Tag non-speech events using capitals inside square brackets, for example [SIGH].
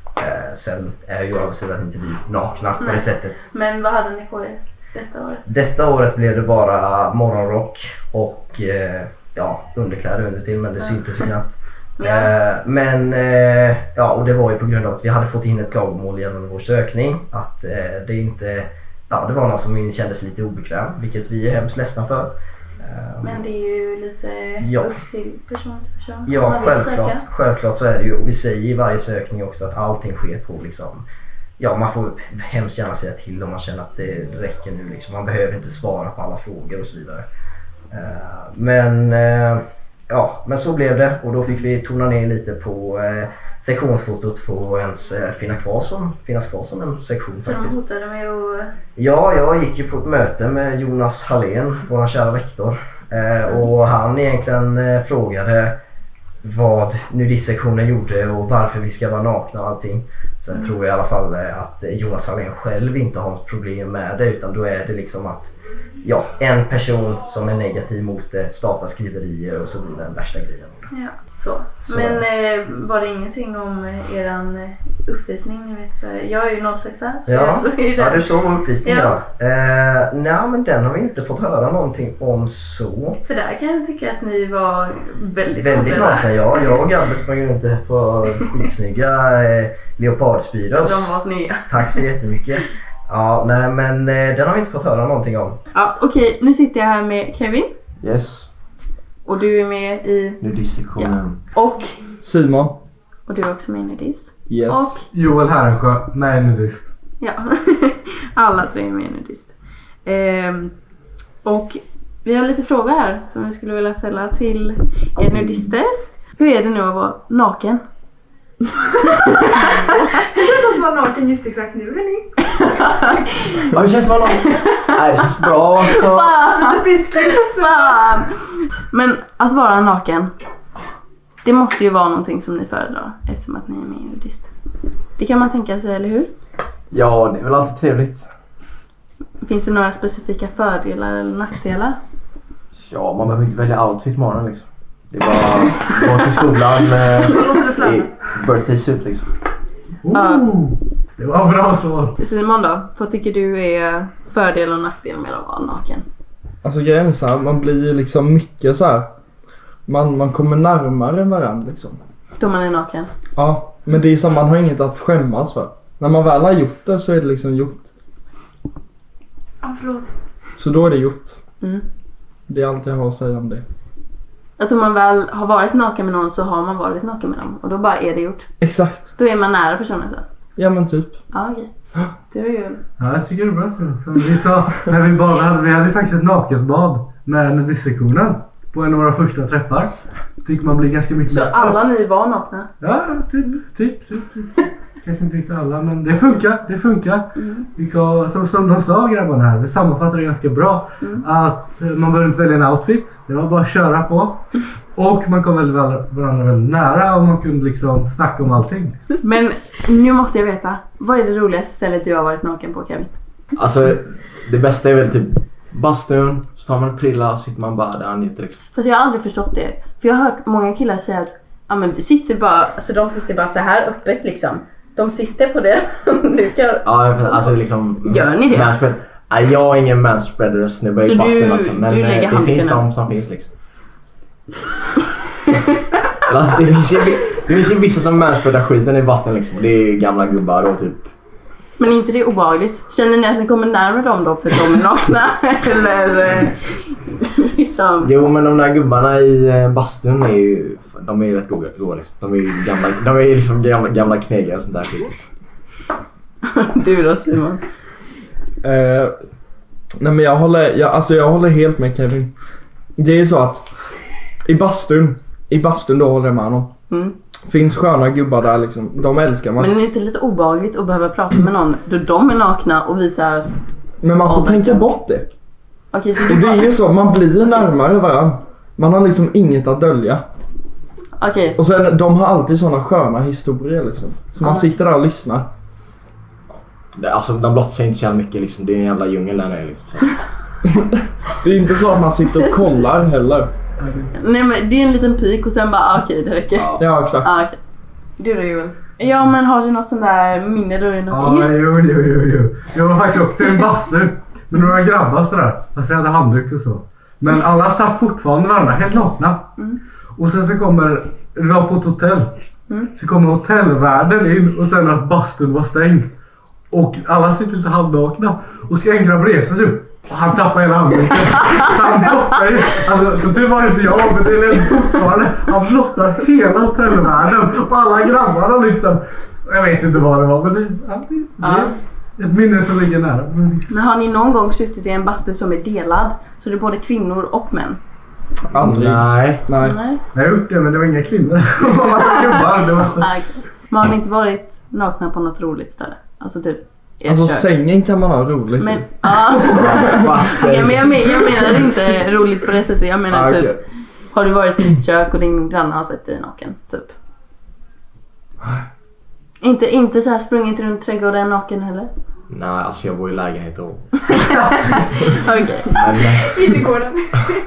Eh, sen är ju å andra sidan inte vi nakna på det Nej. sättet. Men vad hade ni på er detta året? Detta året blev det bara morgonrock och eh, ja, underkläder under till men det syntes ju knappt. [LAUGHS] Ja. Eh, men eh, ja, och det var ju på grund av att vi hade fått in ett klagomål genom vår sökning att eh, det inte, ja det var någon som kändes lite obekväm vilket vi är hemskt ledsna för. Eh, Men det är ju lite Ja. upp till person till person. Om Ja, man vill självklart, söka. självklart så är det ju. Och vi säger i varje sökning också att allting sker på liksom Ja, man får hemskt gärna säga till om man känner att det räcker nu. Liksom. Man behöver inte svara på alla frågor och så vidare. Eh, men, eh, ja, men så blev det och då fick vi tona ner lite på eh, sektionsfotot för att ens eh, finna kvar som, finnas kvar som en sektion Så de faktiskt. hotade med att... Ja, jag gick ju på ett möte med Jonas Hallén, vår kära rektor. Eh, och han egentligen eh, frågade vad nudistsektionen gjorde och varför vi ska vara nakna och allting. Sen tror jag i alla fall eh, att eh, Jonas Hallén själv inte har något problem med det utan då är det liksom att ja, en person som är negativ mot det startar skriverier och så blir det den värsta grejen. Ja, så. Så. Men eh, var det ingenting om eh, eran eh, uppvisning? Ni vet, för jag är ju 06 så jag Ja, såg ju ja den. du såg vår uppvisning Ja. ja. Eh, nej men den har vi inte fått höra någonting om så. För där kan jag tycka att ni var väldigt Väldigt populära. nakna. Jag, jag och Gabbe sprang runt på skitsnygga eh, leopardspyros. De var snygga. Tack så jättemycket. Ja, nej men eh, den har vi inte fått höra någonting om. Ja, Okej, nu sitter jag här med Kevin Yes, och du är med i... nudistsektionen. Och, Simon. och du är också med i Nudist. Yes. Och Joel Härensjö. Nej, nu visst. Ja, [LAUGHS] alla tre är med i nudist. Ehm, och vi har lite frågor här som vi skulle vilja ställa till er nudister. Hur är det nu att vara naken? Att vara naken just exakt nu hörni. Ja, det känns som att [LAUGHS] någon... Nej, det känns bra. Så... Lite friskligt. Fan! Men att vara naken, det måste ju vara någonting som ni föredrar eftersom att ni är med i nudist. Det kan man tänka sig, eller hur? Ja, det är väl alltid trevligt. Finns det några specifika fördelar eller nackdelar? Ja, man behöver inte välja outfit imorgon liksom. Det är bara gå [LAUGHS] till skolan eh, i birthday suit liksom. Oh! Ooh, det var bra svar. Simon då, vad tycker du är fördel och nackdel med att vara naken? Alltså grejen är så här, man blir ju liksom mycket så här. Man, man kommer närmare varandra liksom. Då man är naken? Ja, men det är så här, man har inget att skämmas för. När man väl har gjort det så är det liksom gjort. Ja, förlåt. Så då är det gjort. Mm. Det är allt jag har att säga om det. Att om man väl har varit naken med någon så har man varit naken med dem och då bara är det gjort. Exakt. Då är man nära personen så. Ja men typ. Ja [GASPS] okej. Du är ju... Ja, jag tycker det är bra Simon. Som vi sa, när vi badade, vi hade ju faktiskt ett nakenbad med nudistsektionen på en av våra första träffar. Tycker man blir ganska mycket Så bättre. alla ni var nakna? Ja, typ, typ, typ. typ. Kanske inte riktigt alla men det funkar. Det funkar. Vilka, som, som de sa grabbarna här, vi sammanfattade det ganska bra. Att eh, man behöver inte välja en outfit. Det var bara att köra på. Och man kom väldigt väl, varandra väldigt nära och man kunde liksom snacka om allting. [LAUGHS] Men nu måste jag veta. Vad är det roligaste stället du har varit naken på Kevin? Alltså det bästa är väl typ bastun, så tar man en prilla och sitter man bara där och njuter. liksom. Fast jag har aldrig förstått det. För jag har hört många killar säga att ja, men vi sitter bara, alltså, de sitter bara så här öppet liksom. De sitter på det [LAUGHS] dukar. Ja, jag fattar. alltså liksom... Gör ni det? Manspread. Nej, jag är ingen manspreader-snubbe Så i bastun du- alltså. Men du eh, lägger det finns hanken de som finns liksom. alltså, det, finns ju, det finns ju vissa som manspreadar skiten i bastun liksom. Det är ju gamla gubbar och typ... Men är inte det obehagligt? Känner ni att ni kommer närmare dem då för att de är nakna? [LAUGHS] Eller eh, liksom... Jo men de där gubbarna i eh, bastun är ju... De är ju rätt goa goa, liksom. De är ju gamla, de är ju liksom gamla, gamla knegare och sånt där skit. liksom. Du då Simon? Eh, nej men jag håller, jag, alltså jag håller helt med Kevin. Det är ju så att i bastun, i bastun då håller jag med honom. Mm. Finns sköna gubbar där liksom. De älskar man. Men är Men, det inte lite obehagligt att behöva prata med någon då de är nakna och visar... man får Oh my tänka God. bort det. Okej, så Och du det bara... är ju så, man blir närmare varandra. Man har liksom inget att dölja. Okej. Och sen de har alltid såna sköna historier liksom. Så man Ja. sitter där och lyssnar. Det- Alltså de blottar sig inte så jävla mycket liksom. Det är en jävla djungel där nere liksom. Så. [LAUGHS] Det är inte så att man sitter och kollar heller. Nej men det är en liten pik och sen bara ah, okej det räcker. Ja. Ja exakt. Ah, okej. Du då Joel? Ja men har du något sånt där minne då? Ja, Just jo, jo, jo, jo. Jag var faktiskt också i en bastu med några grabbar sådär. Fast vi hade handduk och så. Men alla satt fortfarande varandra helt nakna. Och sen så kommer, vi var på ett hotell. Så kommer hotellvärden in och sen att bastun var stängd. Och alla sitter lite halvnakna. Och ska en grabb resa sig upp. Och Han tappar hela handduken. Så Han blottar ju. Alltså, så det var inte jag men det lät fortfarande. Han blottar hela hotellvärlden. Och alla grabbarna liksom. Jag vet inte vad det var men det, ja, det, det är ett minne som ligger nära. Men, Men har ni någon gång suttit i en bastu som är delad? Så det är både kvinnor och män? Aldrig. Nej. Nej. Nej. jag har gjort det men det var inga kvinnor. [LAUGHS] Det var bara gubbar. Det var så. Ah, okej. [LAUGHS] Men har ni inte varit nakna på något roligt ställe? Alltså typ ert Alltså kök? sängen kan man ha roligt Men, [LAUGHS] i. ah, Bastun. ja, men jag, men, jag menar inte roligt på det sättet. Jag menar Ah, typ okej. Har du varit i ditt kök och din granne har sett dig naken? Typ. Ah. Inte, inte så här sprungit runt trädgården naken heller? Nej alltså jag bor i lägenhet och... Okej. Men, eh,